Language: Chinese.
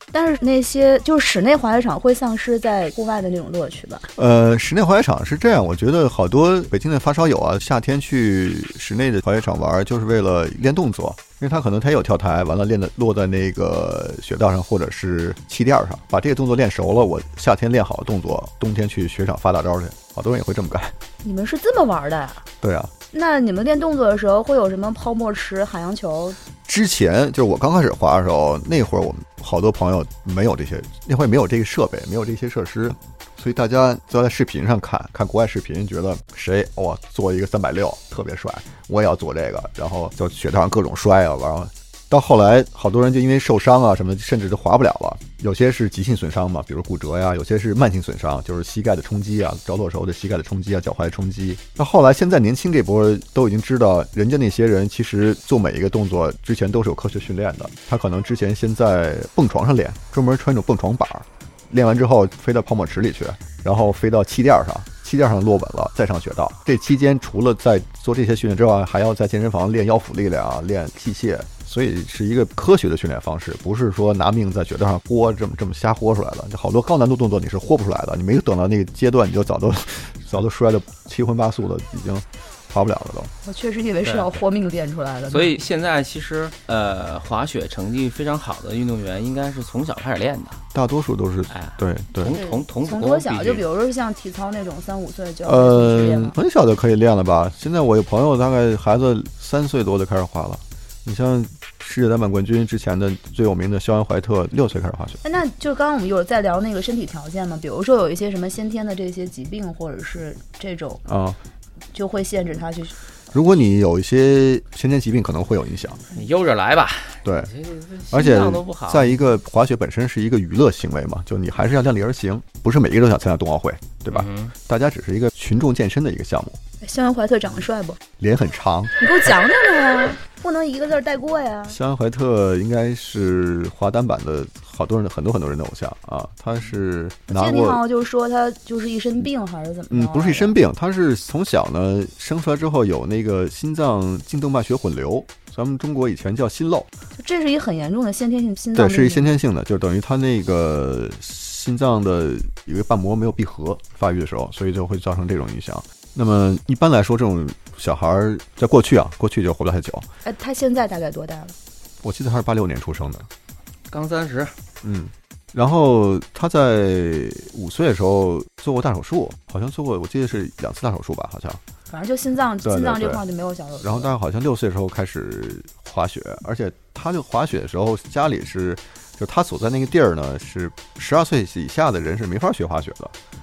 但是那些就是室内滑雪场会丧失在户外的那种乐趣吧？呃，室内滑雪场是这样，我觉得好多北京的发烧友啊，夏天去室内的滑雪场玩，就是为了练动作，因为他可能他也有跳台，完了练的落在那个雪道上或者是气垫上，把这个动作练熟了，我夏天练好动作，冬天去雪场发大招去，好多人也会这么干。你们是这么玩儿的啊？对啊，那你们练动作的时候会有什么泡沫池、海洋球？之前就是我刚开始滑的时候，那会儿我们好多朋友没有这些，那会儿没有这个设备，没有这些设施，所以大家都在视频上看看国外视频，觉得谁哇做一个三百六特别帅，我也要做这个，然后就雪道上各种摔啊，然后到后来好多人就因为受伤啊什么的，甚至都滑不了了。有些是急性损伤嘛，比如骨折呀；有些是慢性损伤，就是膝盖的冲击啊，着落时候的膝盖的冲击啊，脚踝的冲击。那后来现在年轻这波都已经知道，人家那些人其实做每一个动作之前都是有科学训练的。他可能之前先在蹦床上练，专门穿一种蹦床板儿，练完之后飞到泡沫池里去，然后飞到气垫上，气垫上落稳了再上雪道。这期间除了在做这些训练之外，还要在健身房练腰腹力量啊，练器械，所以是一个科学的训练方式，不是说拿命在决斗上豁这么这么瞎豁出来的。就好多高难度动作你是豁不出来的，你没有等到那个阶段，你就早都早都摔得七荤八素的，已经跑不了了都。我确实以为是要豁命练出来的，所以现在其实，呃，滑雪成绩非常好的运动员，应该是从小开始练的。大多数都是哎，对对，从对从从从国多小，比就比如说像体操那种，三五岁就要开始呃练嘛，很小就可以练了吧？现在我有朋友大概孩子三岁多就开始滑了。你像世界单板冠军之前的最有名的肖恩怀特，六岁开始滑雪。哎那就刚刚我们有在聊那个身体条件嘛，比如说有一些什么先天的这些疾病，或者是这种，啊、就会限制他去。如果你有一些先天疾病，可能会有影响。你悠着来吧，对，这这这而心且脏都不好。在一个滑雪本身是一个娱乐行为嘛，就你还是要量力而行，不是每一个都想参加冬奥会，对吧？嗯大家只是一个群众健身的一个项目，肖哎恩怀特长得帅不？脸很长。你给我讲讲呀，不能一个字儿带过呀。肖恩怀特应该是滑单板的好多人很多很多人的偶像啊，他是记拿得你好过。像就说他就是一身病还是怎么着来嗯着？，啊不是一身病，他是从小呢生出来之后有那个心脏颈动脉血混流，咱们中国以前叫心漏，这是一很严重的先天性心脏对，病。是一先天性的，就等于他那个心脏的有一个瓣膜没有闭合，发育的时候，所以就会造成这种影响。那么一般来说，这种小孩儿在过去啊，过去就活不了太久。哎，他现在大概多大了？我记得他是八六年出生的，刚三十，嗯。然后他在五岁的时候做过大手术，好像做过，我记得是两次大手术吧，好像。反正就心脏对对心脏对这块就没有小手术。然后大概好像六岁的时候开始滑雪，而且他就滑雪的时候，家里是就他所在那个地儿呢，是十二岁以下的人是没法学滑雪的，